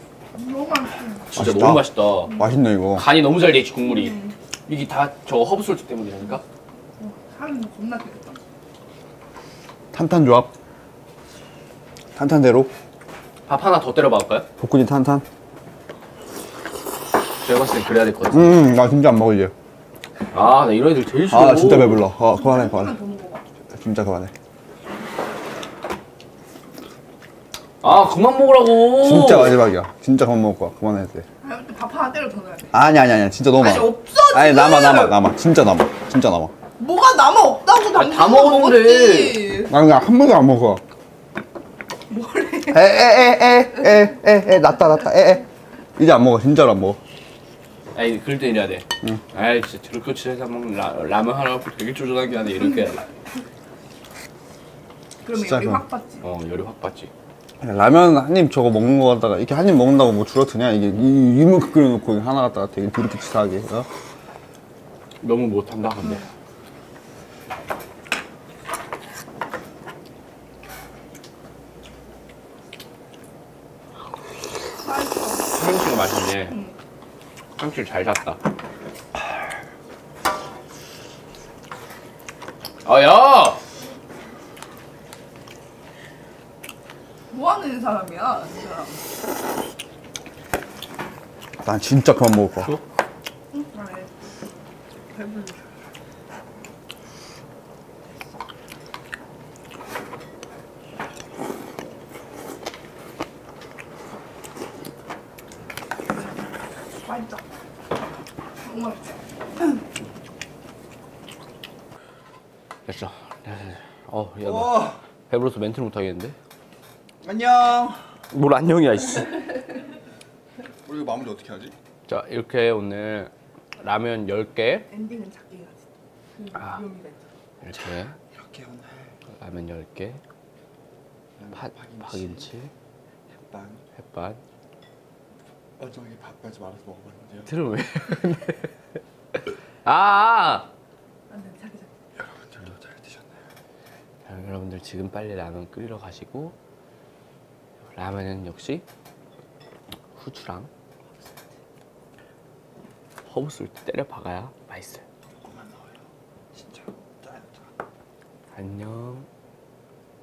너무 안 진짜 맛있다. 너무 맛있다. 맛있네 이거. 간이 너무 잘 돼 있지 국물이. 이게 다 저 허브 솔트 때문이라니까. 어, 사람 겁나 되겠다. 탄탄 조합. 탄탄대로. 밥 하나 더 때려 박을까요? 복근이 탄탄. 제가 봤을 땐 그래야 될 것 같아요. 음, 나 진짜 안 이제. 아, 나 이런 애들 제일 싫어. 아, 진짜 배불러. 어, 그만해, 그만해. 진짜 그만해. 아, 그만 먹으라고. 진짜 마지막이야. 진짜 그만 먹을 거야. 그만해야 돼. 아, 밥 하나 때려 더 넣어야 돼. 아니 아니 아니 진짜 너무 아니 많아. 없어. 아니 지금! 남아 남아 남아. 진짜 남아. 진짜 남아. 뭐가 남아 없다고 당근 다 그래. 나 그냥 한 번도 안 먹어. 뭐래? 에에에에에에에 낫다 낫다 에에. 이제 안 먹어. 진짜로 안 먹어. 아니, 그럴 때 이래야 돼. 아이, 진짜 드럽게 치해서 먹는 라, 라면 하나 갖고 되게 쪼잔하게 하네. 이렇게. 해야 돼. 그러면 진짜 열이 그럼. 확 받지. 어, 열이 확 받지. 라면 한 입 저거 먹는 거 갖다가 이렇게 한 입 먹는다고 뭐 줄어드냐 이게 이- 이만큼 끓여놓고 하나 갖다가 되게 드럽게 치사하게 어? 너무 못한다, 근데. 파김치가 맛있네. 파김치를 잘 샀다. 아, 야! 뭐 하는 사람이야, 이 사람. 난 진짜 그만 먹을 거야. 줘? 응? 그래. 배불러. 맛있다. 너무 맛있어. 됐어. 어, 야, 나 배불러서 멘트를 못 하겠는데? 안녕. 뭘 안녕이야, 이씨. 우리 이거 마무리 어떻게 하지? 자, 이렇게 오늘 라면 10개. 엔딩은 작게 해야지. 그 아. 이렇게 이렇게 오늘 라면 10개. 파, 파김치, 난 햇반. 마지막에 밥까지 말아서 먹어봤는데요. 들으면 왜? 아! 안 돼, 자기 자기. 여러분들도 잘 드셨나요? 자, 여러분들 지금 빨리 라면 끓이러 가시고 라면은 역시 후추랑 허브솔트 때려 박아야 맛있어요. 조금만 넣어요. 진짜 짜요 짜. 안녕.